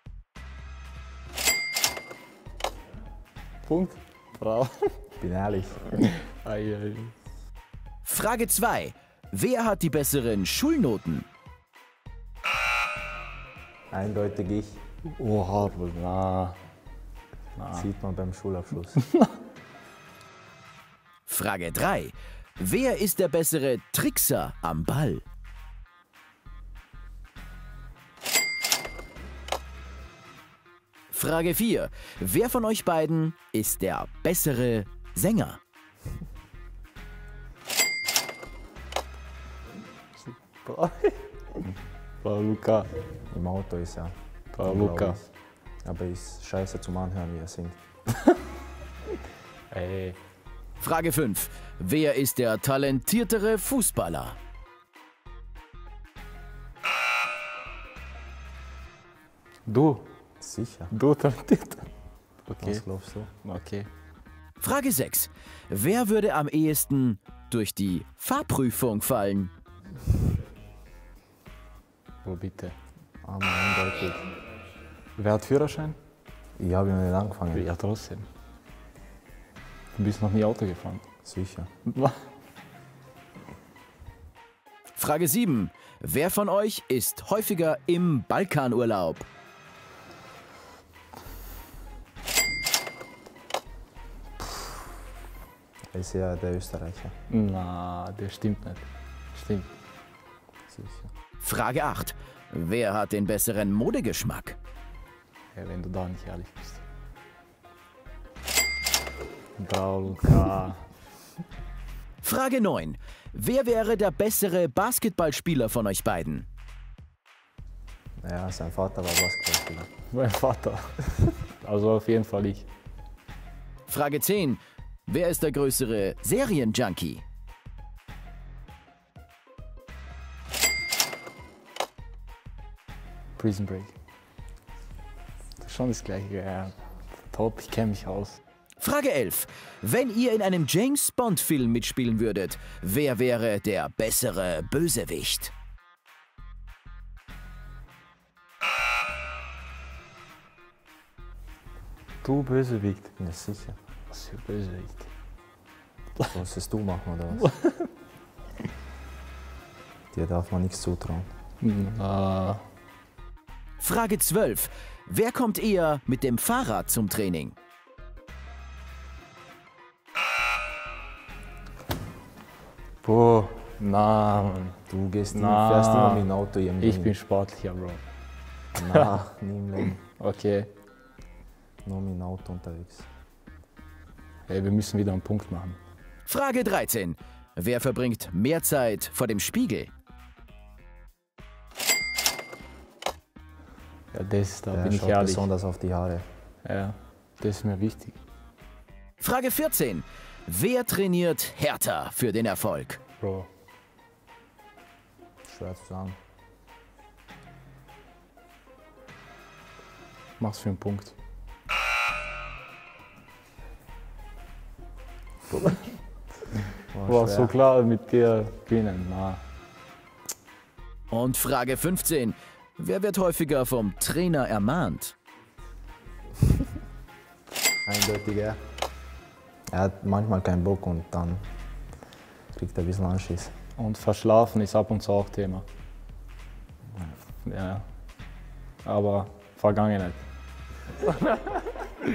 Punkt. Frau. Bin ehrlich. Ei, ei. Frage 2. Wer hat die besseren Schulnoten? Eindeutig ich. Oha, Bro, na. Sieht man beim Schulabschluss. Frage 3. Wer ist der bessere Trickser am Ball? Frage 4. Wer von euch beiden ist der bessere Sänger? Frau Luca. Im Auto ist er. Glaub Luca. ich. Aber ist scheiße zum Anhören, wie er singt. Ey. Frage 5. Wer ist der talentiertere Fußballer? Du. Sicher. Du talentiert. Okay. Was glaubst du? Okay. Frage 6. Wer würde am ehesten durch die Fahrprüfung fallen? Bro, bitte. Aber eindeutig. Wer hat Führerschein? Ich habe noch nicht angefangen. Ja, trotzdem. Du bist noch nie Auto gefahren. Sicher. Frage 7. Wer von euch ist häufiger im Balkanurlaub? Er ist ja der Österreicher. Na, das stimmt nicht. Stimmt. Sicher. Frage 8. Wer hat den besseren Modegeschmack? Ja, wenn du da nicht ehrlich bist. Frau Luca. Frage 9. Wer wäre der bessere Basketballspieler von euch beiden? Ja, sein Vater war Basketballspieler. Mein Vater. Also auf jeden Fall ich. Frage 10. Wer ist der größere Serienjunkie? Prison Break. Das ist schon das gleiche. Ja. Top, ich kenne mich aus. Frage 11. Wenn ihr in einem James Bond-Film mitspielen würdet, wer wäre der bessere Bösewicht? Du Bösewicht. Ja, sicher. Was für Bösewicht? Sollst du machen oder was? Dir darf man nichts zutrauen. Na, Frage 12. Wer kommt eher mit dem Fahrrad zum Training? Boah, na, Mann. Du gehst Na. immer, fährst immer mit dem Auto irgendwo Ich bin sportlicher, Bro. Na, nie im Leben. Okay. Nur mit dem Auto unterwegs. Hey, wir müssen wieder einen Punkt machen. Frage 13. Wer verbringt mehr Zeit vor dem Spiegel? Ja, das, da Der bin ich ehrlich. besonders auf die Haare. Ja, das ist mir wichtig. Frage 14. Wer trainiert härter für den Erfolg? Bro, Schwer zu sagen. mach's für einen Punkt. War schwer. so klar mit dir gewinnen. Na, Und Frage 15. Wer wird häufiger vom Trainer ermahnt? Eindeutig er. Er hat manchmal keinen Bock und dann kriegt er ein bisschen Anschiss. Und verschlafen ist ab und zu auch Thema. Ja. Aber Vergangenheit.